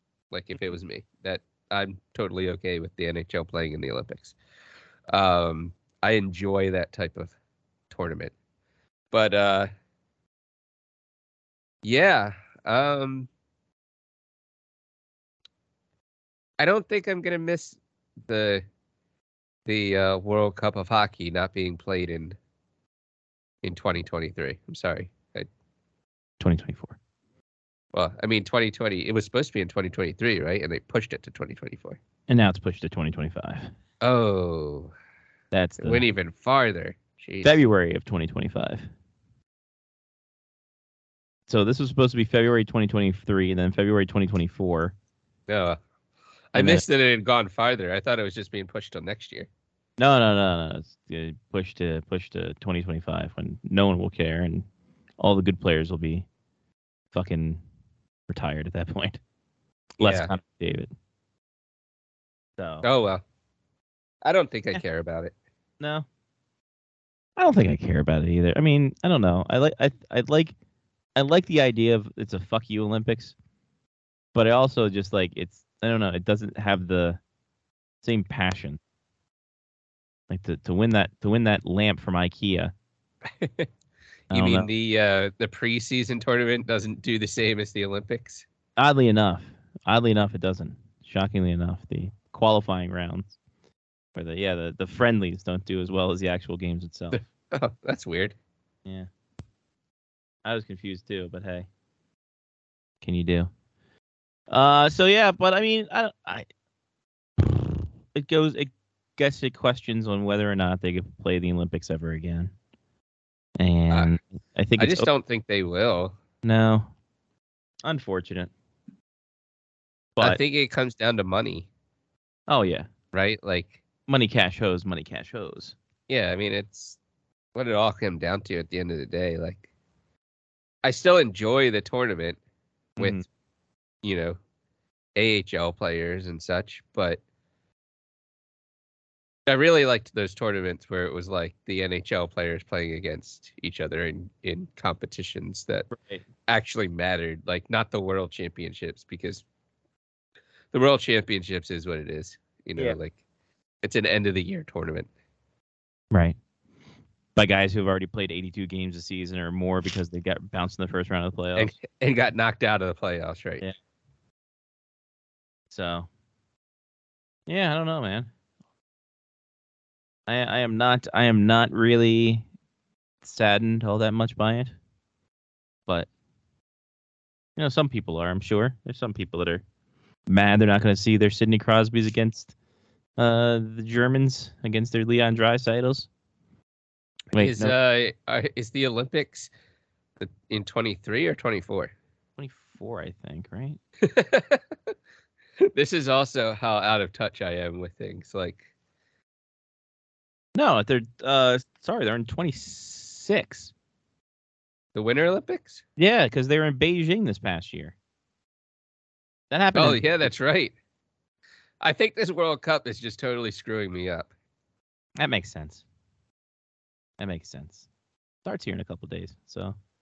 Like if it was me, that I'm totally okay with the NHL playing in the Olympics. Um, I enjoy that type of tournament, but uh, yeah. Um, I don't think I'm gonna miss the the uh, World Cup of Hockey not being played in in 2023. I'm sorry. I, 2024. well, I mean 2020. It was supposed to be in 2023, right? And they pushed it to 2024. And now it's pushed to 2025. Oh, That's it the went even farther. Jeez. February of 2025. So this was supposed to be February 2023 and then February 2024. No. Oh, I And then- missed that it had gone farther. I thought it was just being pushed till next year. No, no, no, no. It's uh, push to push to 2025 when no one will care and all the good players will be fucking retired at that point. Less Yeah. Connor David. So Oh well. I don't think I care about it. no, I don't think I care about it either. I mean, I don't know. I like I I like I like the idea of it's a fuck you Olympics, but I also just like it's I don't know. It doesn't have the same passion. Like to, to win that to win that lamp from IKEA. I You don't mean know. the uh, the preseason tournament doesn't do the same as the Olympics? oddly enough, oddly enough, it doesn't. Shockingly enough, the qualifying rounds, or the yeah, the, the friendlies don't do as well as the actual games itself. Oh, that's weird. I was confused too, but hey, can you do? Uh, so yeah, but I mean, I, I it goes, it gets to questions on whether or not they could play the Olympics ever again, and I think I it's just don't think they will. no, unfortunate. But I think it comes down to money, oh yeah, right? Like, money cash hose, money cash hose. yeah, I mean, it's what it all came down to at the end of the day. Like, I still enjoy the tournament with, Mhm. you know, AHL players and such, but I really liked those tournaments where it was like the NHL players playing against each other in, in competitions that Right. actually mattered, like not the world championships, because the world championships is what it is. You know, Yeah. like it's an end of the year tournament. Right. By guys who have already played 82 games a season or more because they got bounced in the first round of the playoffs. And and got knocked out of the playoffs, right? Yeah. So, yeah, I don't know, man. I I am not I am not really saddened all that much by it, but you know, some people are. I'm sure there's some people that are mad they're not going to see their Sidney Crosby's against uh the Germans against their Leon Dreisaitls. Wait, is no, uh are- is the Olympics the- in twenty three or twenty four? 24, I think, right? this is also how out of touch I am with things. Like No, they're uh sorry, they're in 26. the Winter Olympics. Yeah, because they were in Beijing this past year. That happened. Oh in- yeah, that's right. I think this World Cup is just totally screwing me up. that makes sense. That makes sense. Starts here in a couple days, so